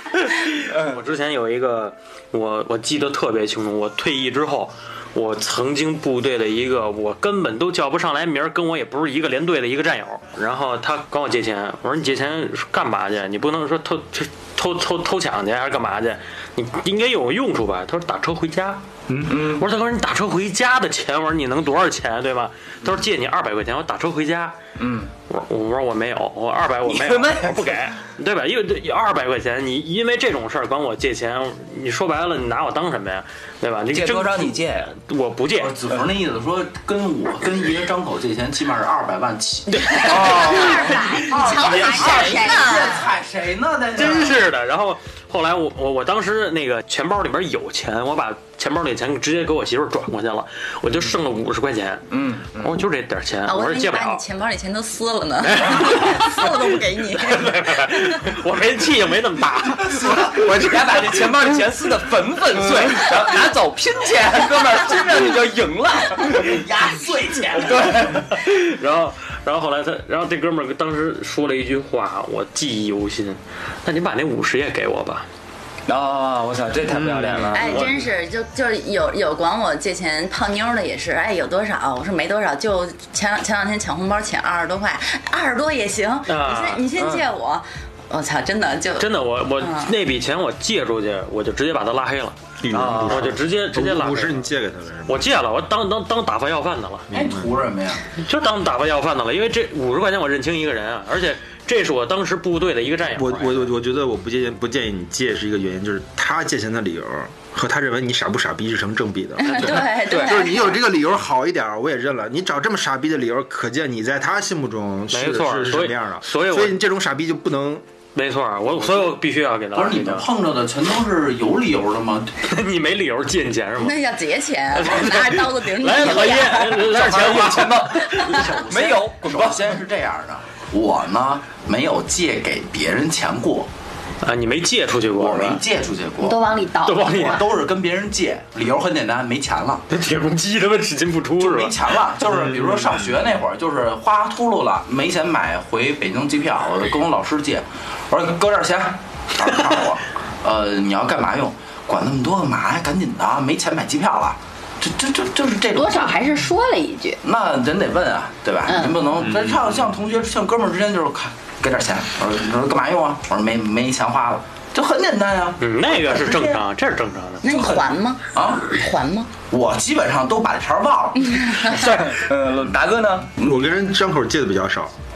我之前有一个，我我记得特别清楚，我退役之后。我曾经部队的一个，我根本都叫不上来名儿，跟我也不是一个连队的一个战友。然后他管我借钱，我说你借钱干嘛去？你不能说偷偷偷偷偷抢去还是干嘛去？你应该有用处吧？他说打车回家。嗯，我说他说你打车回家的钱，我说你能多少钱对吧？他说借你二百块钱，我打车回家。嗯，我我说我没有，我二百我 没你有，他妈我不给，对吧？因为二百块钱，你因为这种事儿管我借钱，你说白了，你拿我当什么呀？对吧？你借真多少你借啊呀？我不借我，子福那意思说，跟我跟一人张口借钱，起码是二百万起。二百，你瞧哎呀瞧谁呢？踩谁呢？在这真是的。然后后来我我我当时那个钱包里边有钱，我把钱包里的钱直接给我媳妇儿转过去了，我就剩了五十块钱。 嗯，我说就这点儿钱，啊，我我说以为你借不把了你。钱包里钱都撕了呢，撕了都不给你。 我没气性没那么 大，我这还把这钱包里钱撕得粉粉碎，嗯然后拿走拼去，啊哥们儿，拼上你就赢了。压岁钱，然后，然后后来他，然后这哥们儿当时说了一句话，我记忆犹新。那你把那五十也给我吧。啊，我操，这太不要脸了！啊哎，真是就就是有有管我借钱泡妞的也是，哎，有多少？我说没多少，就前两前两天抢红包抢二十多块，二十多也行。你先你先借我，我操，真的就 啊真的，我我嗯那笔钱我借出去，我就直接把他拉黑了，啊我就直接直接拉五黑十了你。借给他了是吗？我借了，我当当当打发要饭的了，哎，图什么呀？就当打发要饭的了，因为这五十块钱我认清一个人啊，而且这是我当时部队的一个战友。我我我我觉得我不建议不建议你借是一个原因，就是他借钱的理由和他认为你傻不傻逼是成正比的。啊对 对，就是你有这个理由好一点儿，我也认了。你找这么傻逼的理由，可见你在他心目中是没错是是什所以么样的。所以我所以你这种傻逼就不能没错，我所以我必须要给他不拉是你黑们的。碰着的全都是有理由的吗？你没理由借你钱是吗？那叫劫钱， 拿着刀子顶着你啊来的老爷，脸。来点小孩儿嗯钱有花。钱吗？ 没有，滚首吧！先是这样的，我呢没有借给别人钱过，啊，你没借出去过？我没是吧借出去过，你都往里倒都。往里我都是跟别人借，理由很简单，没钱了，铁公鸡他妈只进不出就是是没吧？钱了。就是比如说上学那会儿，就是花秃噜了，没钱买回北京机票，我就跟我老师借，我说哥这儿钱，老师看着我，呃，你要干嘛用？管那么多干嘛呀？赶紧的，啊没钱买机票了。这这这就是这种多少还是说了一句，那人得问啊，对吧？嗯人不能这像像同学像哥们儿之间就是看给点钱，我说你说干嘛用啊？我说没没钱花了，就很简单呀、嗯，那个是正常，这是正常的。那你还吗？啊。啊，还吗？我基本上都把这茬儿 忘了。对，嗯，达哥呢？我跟人张口借的比较少，